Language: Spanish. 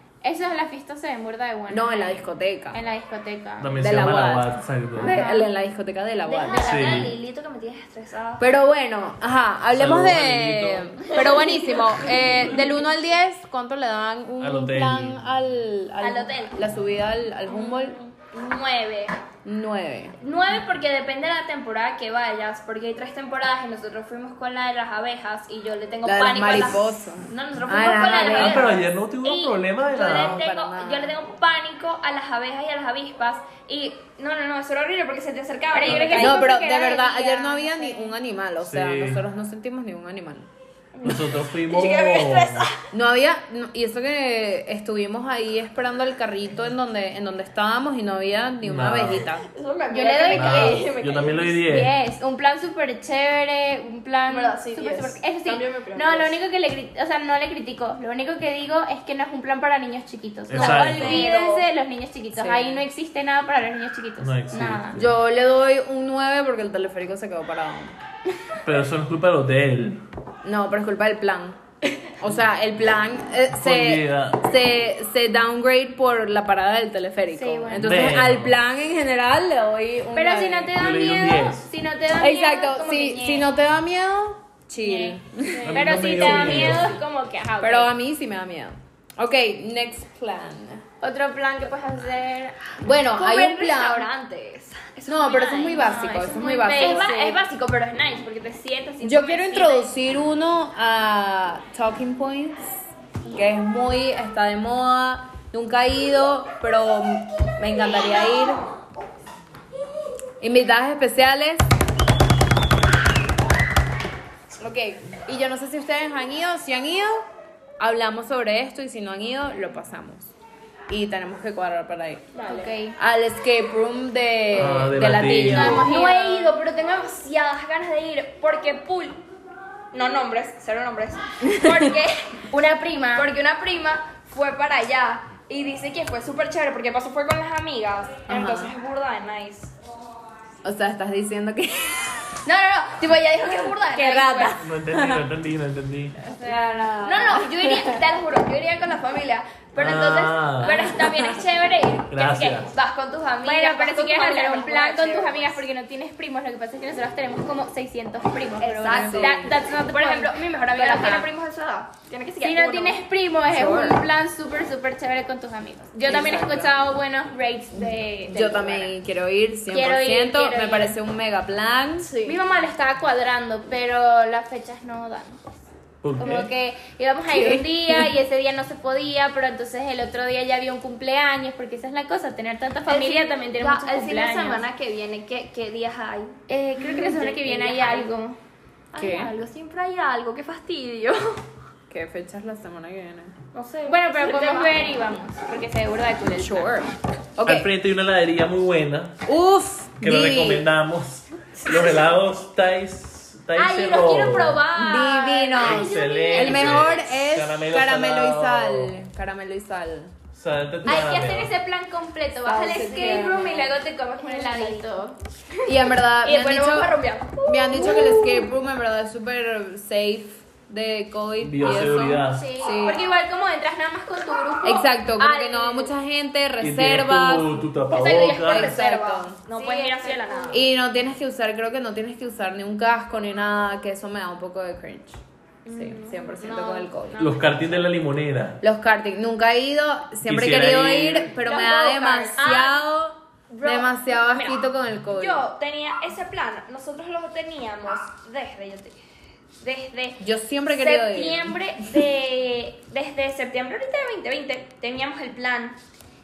Eso es la fiesta se burda de buena. No, en la discoteca. En la discoteca. También De se la llama la UAT. UAT. exacto. De- en la discoteca de la Deja UAD. de hablar Sí. a Lilito que me tienes estresada. Pero bueno, ajá, hablemos Saludos, de... amiguito. Pero buenísimo, eh, del 1 al 10, ¿cuánto le dan un Al hotel. plan al, Al hotel. La subida al, al Humboldt, Nueve. 9. Nueve porque depende de la temporada que vayas, porque hay tres temporadas y nosotros fuimos con la de las abejas y yo le tengo La de las pánico a las... mariposas. No, nosotros Ah, fuimos con la la de de- las Ah, pero abejas. ayer no tuvo Y problema de yo nada. le, tengo, para nada. yo le tengo pánico a las abejas y a las avispas y no, no, no, eso era horrible porque se te acercaba. Yo creo que No, sí, pero porque de era verdad, día, ayer no había sé. ni un animal, o sea, Sí. nosotros no sentimos ni un animal. Nosotros fuimos. No había, no- y eso que estuvimos ahí esperando el carrito en donde, en donde estábamos y no había ni una Nada. abejita. Eso me Yo le me doy Ah, caí, me yo caí. también le doy 10. 10, un plan súper chévere, un plan Verdad, sí, súper, 10. súper- Eso sí, Cambio mi plan, no, lo 10. único que le cri- o sea, no le critico, lo único que digo es que no es un plan para niños chiquitos. No Exacto. olvídense de los niños chiquitos, Sí. ahí no existe nada para los niños chiquitos. No existe. Nada. Yo le doy un 9 porque el teleférico se quedó parado. Pero eso no es culpa del hotel. No, pero es culpa del plan. O sea, el plan eh, se, Escondida. se, se downgrade por la parada del teleférico. Sí, bueno. Entonces, Bueno. al plan en general le doy un Pero si 9. no te Yo da le di un miedo, 10. si no te da miedo, es Exacto, como que si, ñe. si no te da miedo, chill. A mí Pero no me si te dio da miedo. miedo, es como que ajá, ok. Pero a mí sí me da miedo. Ok, next plan. otro plan que puedes hacer, Bueno, Comer hay un en plan. restaurantes. Eso No, es pero eso es muy nice. básico, eso es muy básico. es, ba- sí. es básico, pero es nice porque te sientas y Yo quiero introducir uno a Talking Points, que es muy, está de moda, nunca he ido, pero me encantaría ir. Invitadas especiales. Ok, y yo no sé si ustedes han ido, si han ido, hablamos sobre esto y si no han ido, lo pasamos. Y tenemos que cuadrar para ir. Vale. Al escape room de, Ah, de de Latillo. Latillo. hemos No ido. he ido, pero tengo demasiadas ganas de ir porque Pool, no nombres, cero nombres, porque Una prima. porque una prima fue para allá y dice que fue súper chévere porque pasó fue con las amigas, entonces es burda de nice. O sea, estás diciendo que... No, no, no, tipo ella dijo que es burda de ¡Qué nice, rata! No entendí, no entendí, no entendí. pues. No, no, yo iría, te lo juro, yo iría con la familia, pero entonces, Ah. pero también es chévere ir, que- Gracias. que vas con tus amigas, Bueno, vas pero si con quieres tus hacer familiares, un plan vas con tus chévere. amigas porque no tienes primos, lo que pasa es que nosotros tenemos como 600 primos. pero Exacto. bueno, that- that's not the Por point. ejemplo, mi mejor amiga Pero no tiene ajá. primos de su edad. Tiene que seguir Si uno. no tienes primos, es Sure. un plan súper, súper chévere con tus amigos. Yo también he Exacto. escuchado buenos rates de. de Yo también quiero ir, 100%. Quiero ir, quiero me ir. parece un mega plan. Mi mamá lo estaba cuadrando, pero las fechas no dan. ¿Por Como qué? que íbamos a ir un día y ese día no se podía, pero entonces el otro día ya había un cumpleaños, porque esa es la cosa, tener tanta familia fin- también tiene ya, muchos El fin de cumpleaños. semana que viene, ¿qué, qué días hay? Eh, creo que la semana que viene hay algo. Hay ¿Qué? algo, siempre hay algo, qué fastidio. ¿Qué fecha es la semana que viene? No sé. Bueno, pero Sí, podemos tema. ver y vamos, porque se burda de cool el plan. Sure. Al Ok. frente hay una heladería muy buena Uf. que lo di- recomendamos. Los helados Thais. Thais Ay, los quiero probar. Divinos. Excelente. El mejor es Caramelo caramelo, y salado. sal. Caramelo y sal. Hay que hacer ese plan completo. Vas al Salsa escape room y italiana. luego te comes un heladito. Y en verdad, Y me han, después nos dicho, vamos a rumbear. me han dicho que el escape room en verdad es súper safe de COVID. y eso. Bioseguridad. Sí. Sí. Porque igual como entras nada más con tu grupo. Exacto, como al- que no va mucha gente, Y tienes reservas. Tu, tu Exacto, y es por tapabocas. reserva. Exacto. No Sí, puedes ir así de la nada. Y no tienes que usar, creo que no tienes que usar ni un casco ni nada, que eso me da un poco de cringe. Sí, Mm, 100% con el COVID. Los karting de la limonera. Los karting, nunca he ido, siempre Quisiera he querido ir. ir, pero Los me da go-karts. Ah, demasiado, bro, demasiado mira, asquito con el COVID. Yo tenía ese plan, nosotros lo teníamos desde, yo te- desde Yo siempre he querido ir. septiembre de desde septiembre ahorita de 2020 teníamos el plan